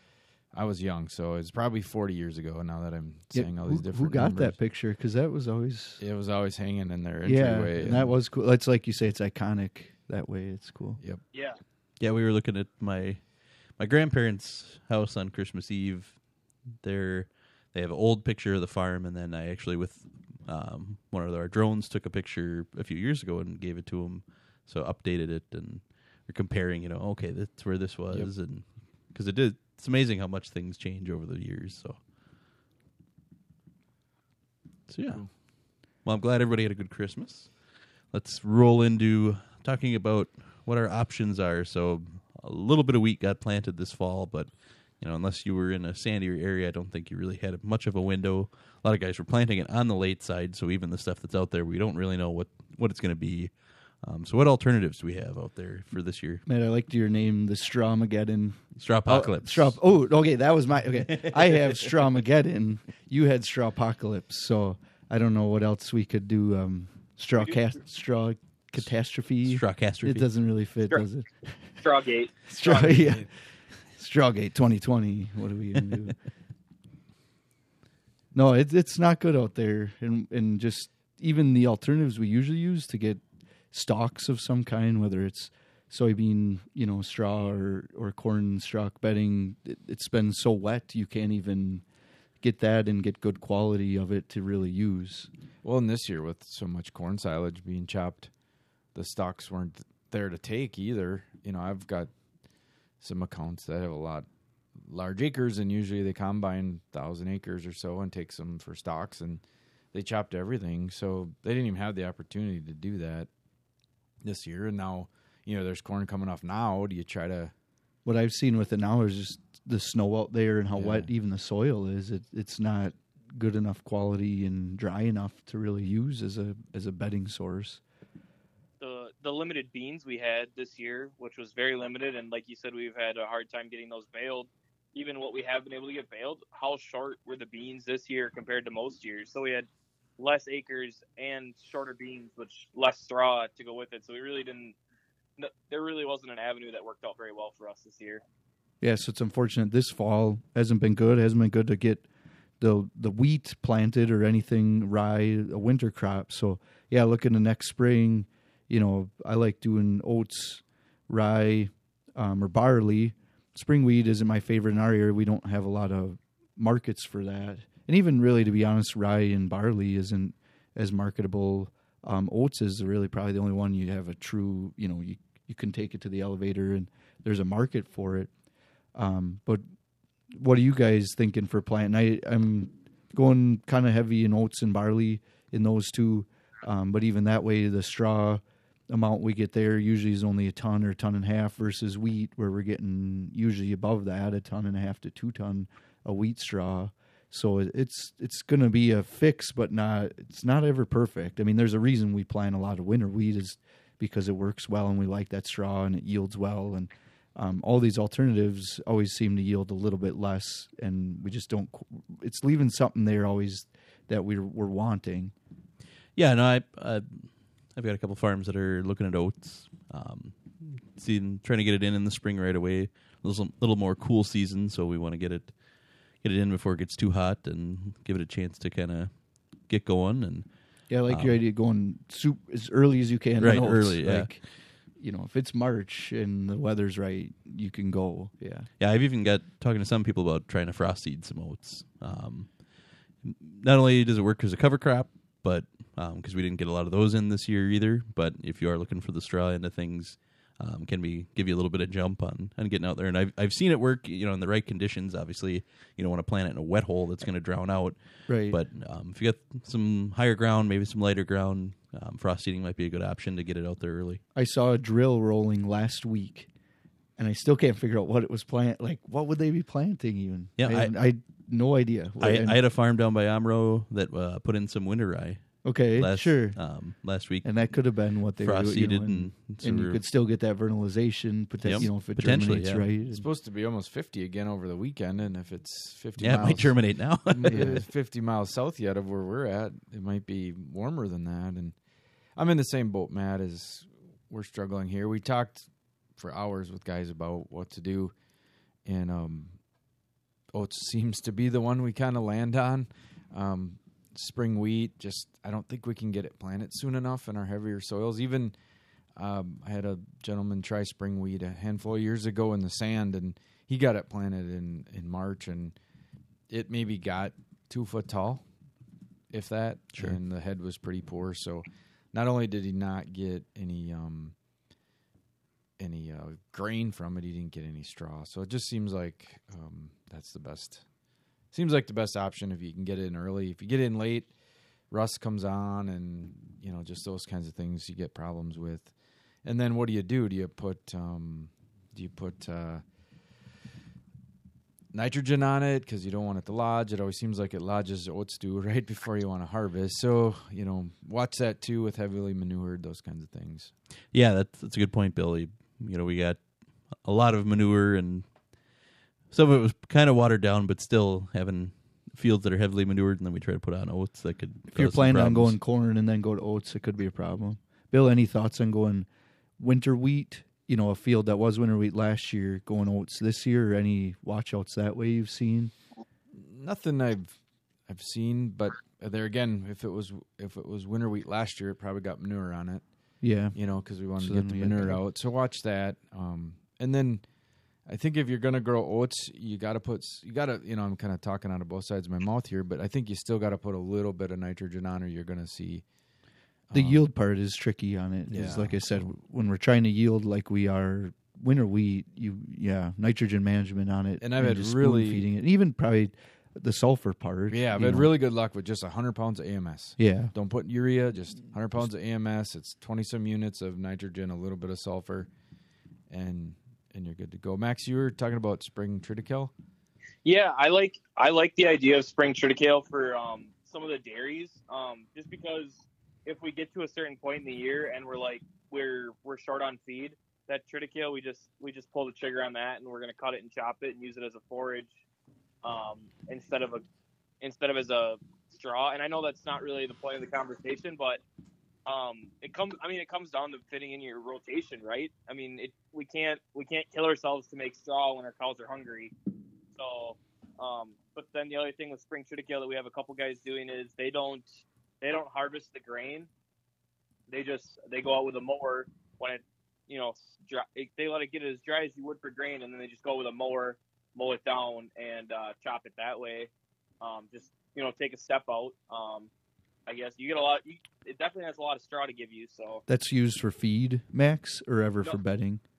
I was young, so it's probably 40 years ago. Now that I'm Yeah, all who, these who different got numbers. that picture? Because that was always It was always hanging in their yeah, entryway. and that was cool. It's like you say, it's iconic that way. It's cool. Yep. Yeah, Yeah, we were looking at my my grandparents' house on Christmas Eve. They're they have an old picture of the farm, and then I actually with um, one of our drones took a picture a few years ago and gave it to them. So updated it, and we're comparing. You know, okay, that's where this was, and because it did. It's amazing how much things change over the years. So, so yeah. Well, I'm glad everybody had a good Christmas. Let's roll into talking about what our options are. So, a little bit of wheat got planted this fall, but you know, unless you were in a sandier area, I don't think you really had much of a window. A lot of guys were planting it on the late side, so even the stuff that's out there, we don't really know what what it's going to be. Um, so, what alternatives do we have out there for this year? Matt, I liked your name, the Strawmageddon. Straw Oh, apocalypse. straw. Oh, okay. That was my. Okay, I have Strawmageddon. You had Straw Apocalypse. So I don't know what else we could do. Um, straw cast. Straw catastrophe. Straw catastrophe. It doesn't really fit, Straw- does it? Strawgate. Straw. Yeah. Strawgate 2020. What do we gonna do? no, it, it's not good out there, and and just even the alternatives we usually use to get stalks of some kind, whether it's soybean, you know, straw or or corn stalk bedding, it, it's been so wet you can't even get that and get good quality of it to really use. Well, and this year with so much corn silage being chopped, the stocks weren't there to take either. You know, I've got some accounts that have a lot large acres, and usually they combine thousand acres or so and take some for stocks, and they chopped everything, so they didn't even have the opportunity to do that this year. And now, you know, there's corn coming off now. Do you try to? What I've seen with it now is just the snow out there and how Yeah. wet even the soil is. It, it's not good enough quality and dry enough to really use as a as a bedding source. the the limited beans we had this year, which was very limited, and like you said, we've had a hard time getting those baled. Even what we have been able to get baled, how short were the beans this year compared to most years? So we had less acres and shorter beans, which less straw to go with it. So we really didn't. no- There really wasn't an avenue that worked out very well for us this year. Yeah, so it's unfortunate this fall hasn't been good. Hasn't been good to get the the wheat planted or anything rye a winter crop. So yeah, look in the next spring. You know, I like doing oats, rye, um, or barley. Spring wheat isn't my favorite in our area. We don't have a lot of markets for that, and even really, to be honest, rye and barley isn't as marketable. Um, oats is really probably the only one you have a true. You know, you you can take it to the elevator and there's a market for it. Um, but what are you guys thinking for planting? I, I'm going kind of heavy in oats and barley in those two. Um, but even that way, the straw amount we get there usually is only a ton or a ton and a half versus wheat, where we're getting usually above that, a ton and a half to two ton of wheat straw. So it's it's going to be a fix, but not it's not ever perfect. I mean, there's a reason we plant a lot of winter wheat is because it works well and we like that straw and it yields well and um, all these alternatives always seem to yield a little bit less and we just don't it's leaving something there always that we're we're wanting Yeah, no, I uh, I've got a couple farms that are looking at oats. Um, seeing trying to get it in in the spring right away. A little, little more cool season, so we want to get it get it in before it gets too hot and give it a chance to kind of get going. And Yeah, I like your Um, idea of going soup as early as you can. Right, oats. early, yeah. Like, you know, if it's March and the weather's right, you can go. Yeah. yeah, I've even got talking to some people about trying to frost seed some oats. Um, not only does it work as a cover crop, but because we didn't get a lot of those in this year either. But if you are looking for the straw end of things, um, can be give you a little bit of jump on on getting out there. And I've I've seen it work. You know, in the right conditions. Obviously, you don't want to plant it in a wet hole that's going to drown out. Right. But um, if you got some higher ground, maybe some lighter ground, um, frost seeding might be a good option to get it out there early. I saw a drill rolling last week, and I still can't figure out what it was plant. Like, what would they be planting even? Yeah, I, I- I, had no idea. I, I had a farm down by Amro that uh, put in some winter rye okay, last sure, um, last week. and that could have been what they were frost you know, and, and, and you could still get that vernalization, but Yep. you know if it Potentially, germinates yeah. right. It's supposed to be almost 50 again over the weekend, and if it's 50 yeah, it might germinate now. 50 miles south yet of where we're at, it might be warmer than that. And I'm in the same boat, Matt, as we're struggling here. We talked for hours with guys about what to do, and um, oats seems to be the one we kind of land on. Um, spring wheat, just I don't think we can get it planted soon enough in our heavier soils. Even um, I had a gentleman try spring wheat a handful of years ago in the sand, and he got it planted in in March, and it maybe got two foot tall, if that. Sure. And the head was pretty poor. So not only did he not get any um any uh, grain from it, he didn't get any straw. So it just seems like um, that's the best. Seems like the best option if you can get in early. If you get in late, rust comes on, and you know just those kinds of things you get problems with. And then what do you do? Do you put um, do you put uh, nitrogen on it because you don't want it to lodge? It always seems like it lodges oats do right before you want to harvest. So you know, watch that too with heavily manured those kinds of things. yeah, that's that's a good point, Billy. You know, we got a lot of manure and some of it was kind of watered down, but still having fields that are heavily manured, and then we try to put on oats that could. If you're planning on going corn and then go to oats, it could be a problem. Bill, any thoughts on going winter wheat? You know, a field that was winter wheat last year, going oats this year, or any watchouts that way you've seen? Nothing I've I've seen, but there again, if it was if it was winter wheat last year, it probably got manure on it. Yeah, you know, because we wanted So to then get the manure out. So watch that. Um, and then I think if you're gonna grow oats, you got to put you got to you know I'm kind of talking out of both sides of my mouth here, but I think you still got to put a little bit of nitrogen on, or you're gonna see the um, yield part is tricky on it. Is Yeah. like I said, when we're trying to yield like we are winter wheat, you yeah, nitrogen management on it, And I've had just really- feeding it, and even probably the sulfur part. Yeah, I've had know. really good luck with just 100 pounds of AMS. yeah. Don't put urea, just 100 pounds of AMS. It's 20 some units of nitrogen, a little bit of sulfur, and and you're good to go. Max, you were talking about spring triticale. Yeah, I like I like the idea of spring triticale for um, some of the dairies, um, just because if we get to a certain point in the year and we're like we're we're short on feed, that triticale we just we just pull the trigger on that and we're gonna cut it and chop it and use it as a forage um, instead of a instead of as a straw. And I know that's not really the point of the conversation, but um, it comes. I mean, it comes down to fitting in your rotation, right? I mean, it we can't we can't kill ourselves to make straw when our cows are hungry. So, um, but then the other thing with spring triticale that we have a couple guys doing is they don't they don't harvest the grain. They just they go out with a mower when it you know dry, they let it get as dry as you would for grain, and then they just go with a mower, mow it down, and uh, chop it that way. Um, just you know take a step out. Um, I guess you get a lot. You, it definitely has a lot of straw to give you. So That's used for feed, Max, or ever No. for bedding.